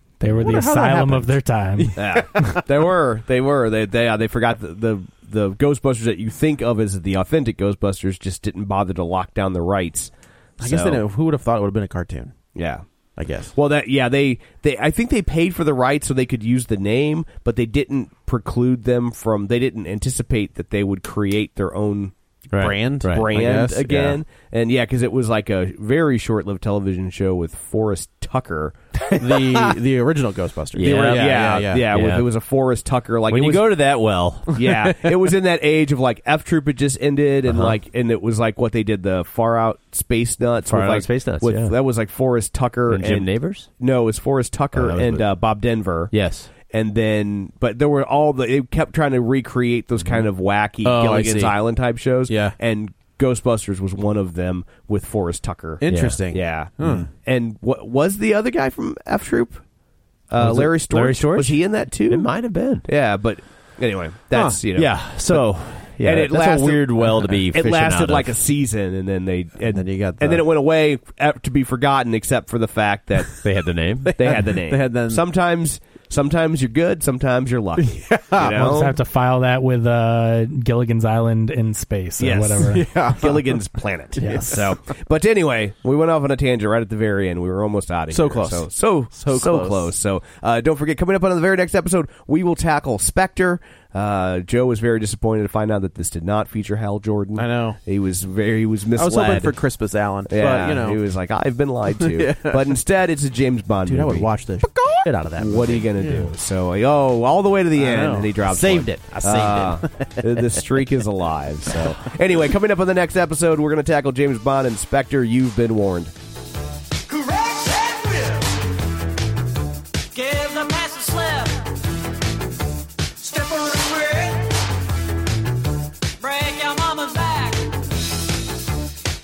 They were the Wonder how that asylum of their time. Yeah, they were. They were. They they uh, they forgot the, the the Ghostbusters that you think of as the authentic Ghostbusters just didn't bother to lock down the rights. I guess So, they know, who would have thought it would have been a cartoon. Yeah. I guess. Well, that yeah they they I think they paid for the rights so they could use the name, but they didn't preclude them from. They didn't anticipate that they would create their own Right. Brand? Right. I brand guess, again. And yeah, because it was like a very short-lived television show with Forrest Tucker, the the original Ghostbusters. Yeah, yeah, yeah. with- it was a Forrest Tucker. Like when it you was- go to that well, yeah, it was in that age of like F Troop had just ended, Uh-huh. and like, and it was like what they did the Far Out Space Nuts, Far with, Out like, Space Nuts, With, yeah. That was like Forrest Tucker And Jim Neighbors? No, it was Forrest Tucker that was and with- uh, Bob Denver. Yes. and then but there were all the it kept trying to recreate those kind of wacky Oh, I Gilligan's see. Island type shows. Yeah. and Ghostbusters was one of them with Forrest Tucker. Interesting. Yeah, Hmm. and what was the other guy from F Troop? Uh, Was it Larry Storch. Larry Storch? Was he in that too? it might have been. Yeah, but anyway, that's Huh. you know. Yeah, so, yeah, and it that's a lasted, weird well to be It fishing lasted out of. like a season, and then they and, then you got the- and then it went away f- to be forgotten, except for the fact that they had the name. they had the name. They had the- sometimes sometimes you're good, sometimes you're lucky. You Ah, We'll just know? have to file that with uh, Gilligan's Island in space or Yes. whatever. Gilligan's Planet. Yes. So, but anyway, we went off on a tangent right at the very end. We were almost out of So here. close. So so so, So close. close. So uh, don't forget, coming up on the very next episode, we will tackle Spectre. Uh, Joe was very disappointed to find out that this did not feature Hal Jordan. I know. he was very he was I was misled. hoping for Crispus Allen, yeah, but you know, he was like, I've been lied to. Yeah. But instead, it's a James Bond dude, I movie. would watch the shit out of that. What are you gonna do? So, oh, all the way to the I end, know. and he drops. Saved one. it. I saved it. the streak is alive. So, anyway, coming up on the next episode, we're gonna tackle James Bond and Spectre. You've been warned. Give the pass a slip. Step on the brick. Break your mama's back.